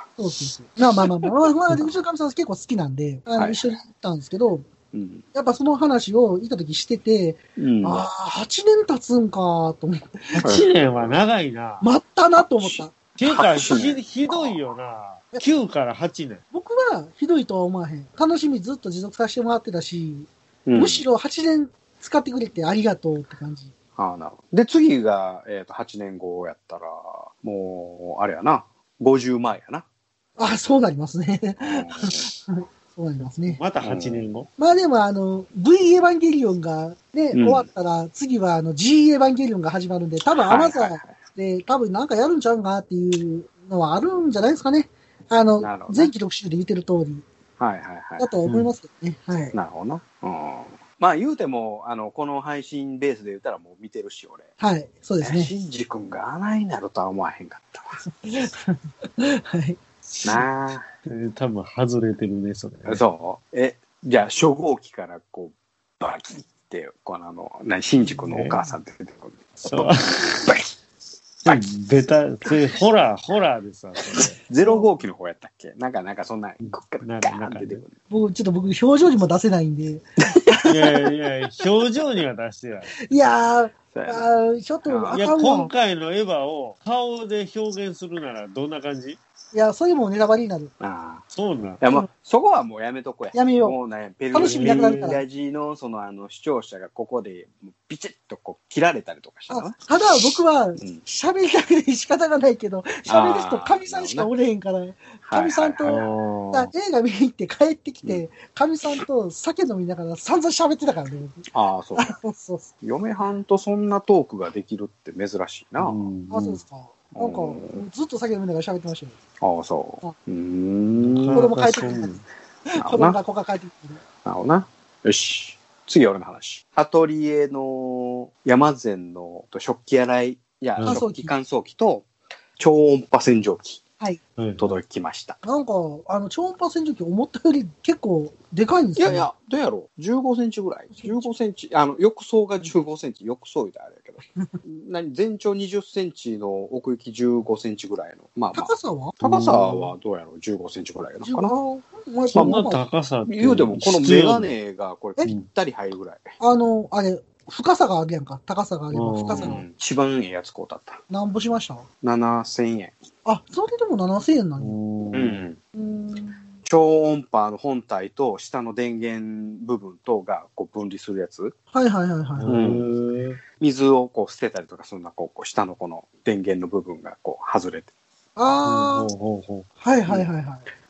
そうそうそう。まあまあまあまあ、まあ、まあ、うちのかみさん結構好きなんで、あはのい一緒に行ったんですけど、うん。やっぱその話をいた時してて、うん。ああ、8年経つんかと思って、 8年は長いな。待ったなと思った。ていうか、 8年ひひどいよな。9から8年。僕はひどいとは思わへん。楽しみずっと持続させてもらってたし、うんむしろ8年使ってくれてありがとうって感じ。ああ、なるほど。で、次が、えっ、と、8年後やったら、もう、あれやな。50前やな。ああ、そうなりますね。 うそうなりますね。また8年後。まあでも、あの、V エヴァンゲリオンがね、うん終わったら、次はあの G エヴァンゲリオンが 始まるんで、多分んアマゾはンいはいはいで、多分なんかやるんちゃうんかなっていうのはあるんじゃないですかね。あのなる、ほどね前期特集で言ってる通りはいはいはだとは思いますけどね。はいい。。なるほどな。うん。まあ、言うても、あの、この配信ベースで言ったらもう見てるし、俺。はい。そうですね。シンジ君があないなるとは思わへんかったわ。はい。 なあ。えー多分外れてるね、それ。そうえ、じゃあ、初号機からこう、バキって、このあの、な、新宿のお母さんって出てくる。そう。 バキはいベタ、それホラー、ホラーでさ、そゼロ号機の方やったっけなんか、なんかそんな、こっからガーンって出てくる。僕、ちょっと僕、表情にも出せないんで。れ。いやいやいや、表情には出してない。いやー、そうやなあーちょっとあいや、かんわ今。回のエヴァを顔で表現するならどんな感じいや、それもネタバレになる。ああそうなんい。やまあ、そこはもうやめとこや。やめようもうね、ペル楽しみなくなるからラジのそのあの視聴者がここでビチッとこう切られたりとかしたあな。ただ、僕は、うん喋りたくて仕方がないけど、喋る人、神さんしかおれへんから。かみさんとはいはいはいおーだから映画見に行って帰ってきて、かみさんと酒飲みながら散々喋ってたからね。ああ、そう。そうそう。嫁はんとそんなトークができるって珍しいな。うんあ、そうですか。なんかう、ずっと酒飲みながら喋ってましたよ。ああ、そう。あうーん。なか子供な帰っかてそくるんなな子供がここから帰ってきてね。なるほどな。よし。次、俺の話。アトリエの山善の食器洗い、いや、乾燥機食器乾燥機と超音波洗浄機はい届きました。なんか、あの、超音波洗浄機思ったより結構でかいんですいよ、やね。いや、どうやろう ?15 センチぐらい ?15 センチ。あの、浴槽が15センチ。浴槽言うたらあれやけ ど。何全長20センチの奥行き15センチぐらいの。まあまあ高。さは高さはどうやろう ?15 センチぐらいなのかな15まあそんなまあ高さって言うても、この必メガ要なネがこれぴったり入るぐらい。あの、あれ、深さがあるやんか。高さがあれば、うん深さうが。ん一番ええやつこうだった。なんぼしました7000円。あ、それでも7000円なんや。う。うんん。うーん。超音波の本体と下の電源部分とがこう分離するやつはいはいはいはい。うん水をこう捨てたりとかそんなこうこう下のこの電源の部分がこう外れてあー、ほうほはいはいはいはい。